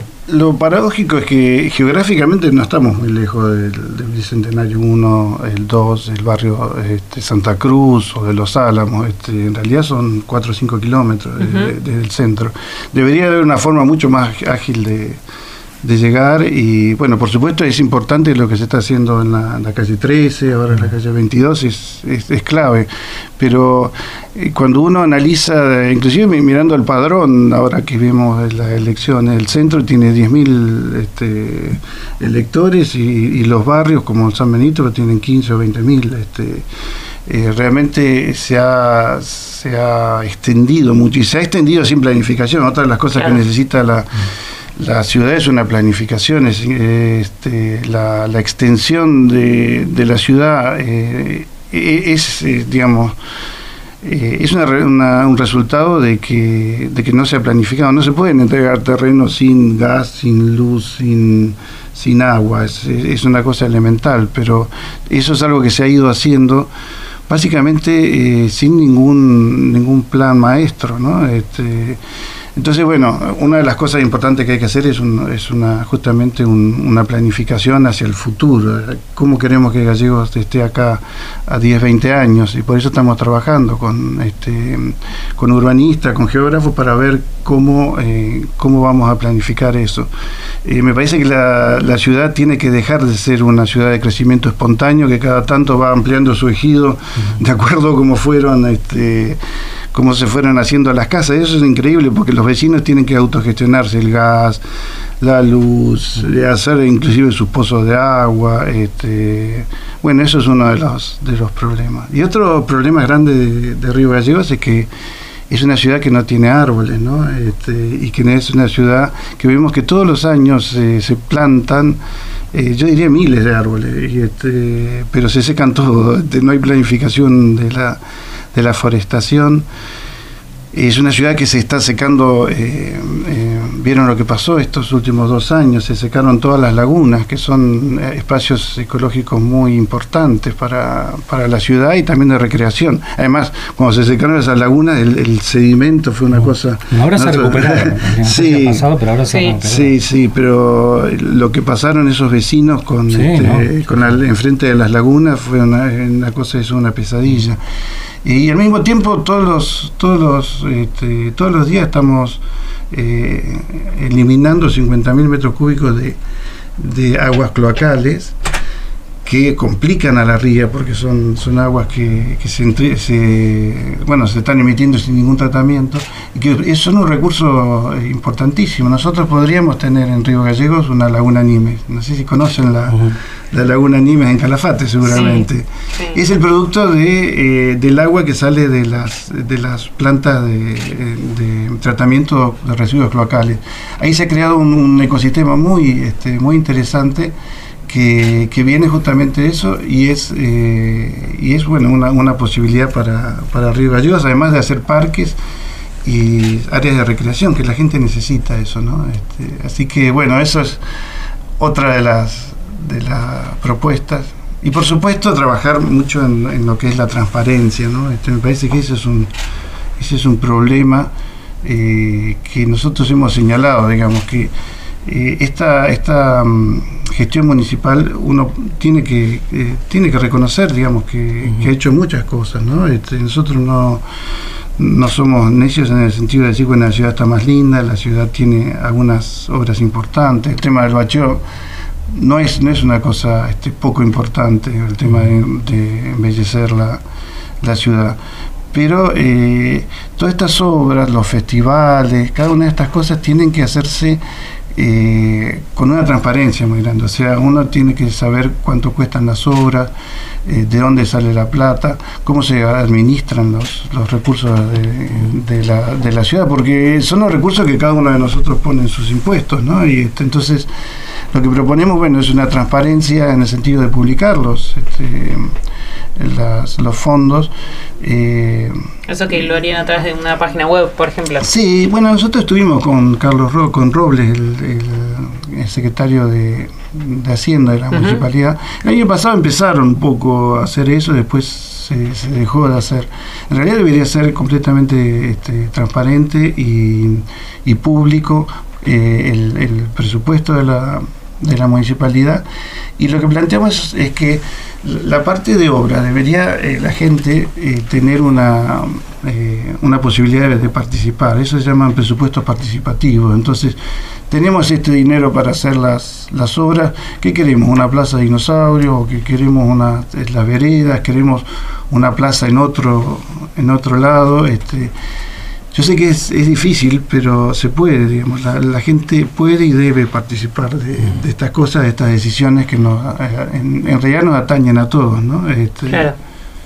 lo paradójico es que geográficamente no estamos muy lejos del, Bicentenario 1, el 2, el barrio este, Santa Cruz o de Los Álamos. Este, en realidad son 4 o 5 kilómetros desde el centro. Debería haber una forma mucho más ágil de, de llegar y bueno, por supuesto es importante lo que se está haciendo en la, calle 13, ahora en la calle 22, es, es, clave, pero eh, cuando uno analiza, inclusive mirando el padrón, ahora que vemos las elecciones, el centro tiene 10.000 este, electores y, los barrios como San Benito tienen 15 o 20.000. Este, eh, realmente se ha, se ha extendido mucho y se ha extendido sin planificación, otra de las cosas que necesita la la ciudad es una planificación, es, este, la, extensión de, la ciudad eh, e, es, eh, digamos, eh, es un resultado de que, de que no se ha planificado. No se pueden entregar terrenos sin gas, sin luz, sin, agua. Es, es, una cosa elemental, pero eso es algo que se ha ido haciendo básicamente sin ningún, ningún plan maestro. ¿no? Este, entonces, bueno, una de las cosas importantes que hay que hacer es, es una, justamente una planificación hacia el futuro. ¿Cómo queremos que Gallegos esté acá a 10, 20 años? Y por eso estamos trabajando con, este, con urbanistas, con geógrafos, para ver cómo, eh, cómo vamos a planificar eso. Eh, me parece que la, la, ciudad tiene que dejar de ser una ciudad de crecimiento espontáneo, que cada tanto va ampliando su ejido de acuerdo a cómo fueron... Este, cómo se fueron haciendo las casas. Eso es increíble porque los vecinos tienen que autogestionarse el gas, la luz, hacer inclusive sus pozos de agua. Este, bueno, eso es uno de los, de los problemas. Y otro problema grande de, Río Gallegos es que es una ciudad que no tiene árboles, ¿no? Este, y que es una ciudad que vemos que todos los años se plantan, eh, yo diría miles de árboles, y este, pero se secan este, no hay planificación de la, de la forestación. Es una ciudad que se está secando, eh, eh, vieron lo que pasó estos últimos dos años, se secaron todas las lagunas, que son eh, espacios ecológicos muy importantes para, para, la ciudad y también de recreación. Además, cuando se secaron esas lagunas, el, sedimento fue una cosa... Ahora se ha recuperado, sí, pasado, pero ahora se sí. sí, sí, pero lo que pasaron esos vecinos con, sí, este, no. con la, enfrente de las lagunas fue una, una cosa, es una pesadilla y al mismo tiempo todos los todos los este, todos los días estamos eh, eliminando 50.000 metros cúbicos de, de aguas cloacales que complican a la ría porque son, son aguas que, que se, se, bueno, se están emitiendo sin ningún tratamiento y que son un recurso importantísimo. Nosotros podríamos tener en Río Gallegos una laguna Nimes. No sé si conocen la, uh -huh. la laguna Nimes en Calafate seguramente. Sí, sí. Es el producto de, eh, del agua que sale de las, de las plantas de, de, tratamiento de residuos cloacales. Ahí se ha creado un, un ecosistema muy, este, muy interesante que, viene justamente eso y es eh, y es bueno una, una posibilidad para, para Río Gallegos, además de hacer parques y áreas de recreación, que la gente necesita eso, ¿no? Este, así que bueno, eso es otra de las de las propuestas. Y por supuesto trabajar mucho en, en lo que es la transparencia, ¿no? Este, me parece que ese es un, ese es un problema eh, que nosotros hemos señalado, digamos, que eh, esta, esta um, gestión municipal uno tiene que eh, tiene que reconocer digamos que, uh -huh. que, ha hecho muchas cosas ¿no? Este, nosotros no no somos necios en el sentido de decir que la ciudad está más linda la ciudad tiene algunas obras importantes el tema del bacheo no es no es una cosa este, poco importante el tema de, de embellecer la, la ciudad pero eh, todas estas obras, los festivales, cada una de estas cosas tienen que hacerse eh, con una transparencia muy grande. O sea, uno tiene que saber cuánto cuestan las obras, eh, de dónde sale la plata, cómo se administran los, los recursos de, la, de, la, ciudad, porque son los recursos que cada uno de nosotros pone en sus impuestos, ¿no? Y este, entonces lo que proponemos, bueno, es una transparencia en el sentido de publicarlos. Este, las, los fondos. Eh, Eso que lo harían a través de una página web, por ejemplo. Sí, bueno, nosotros estuvimos con Carlos Ro, con Robles, el, el, el secretario de, de, Hacienda de la uh -huh. municipalidad. El año pasado empezaron un poco a hacer eso, después se, se, dejó de hacer. En realidad debería ser completamente este, transparente y, y público eh, el, el, presupuesto de la, de la municipalidad. Y lo que planteamos es que la parte de obra debería eh, la gente eh, tener una, eh, una posibilidad de, participar. Eso se llaman presupuestos participativos. Entonces, tenemos este dinero para hacer las, las obras. ¿Qué queremos? ¿Una plaza de dinosaurio? ¿O que queremos una, las veredas? ¿Queremos una plaza en otro, en otro lado? Este, yo sé que es, es, difícil, pero se puede, digamos, la, la gente puede y debe participar de, de, estas cosas, de estas decisiones que nos, en, en realidad nos atañen a todos, ¿no? Este, claro.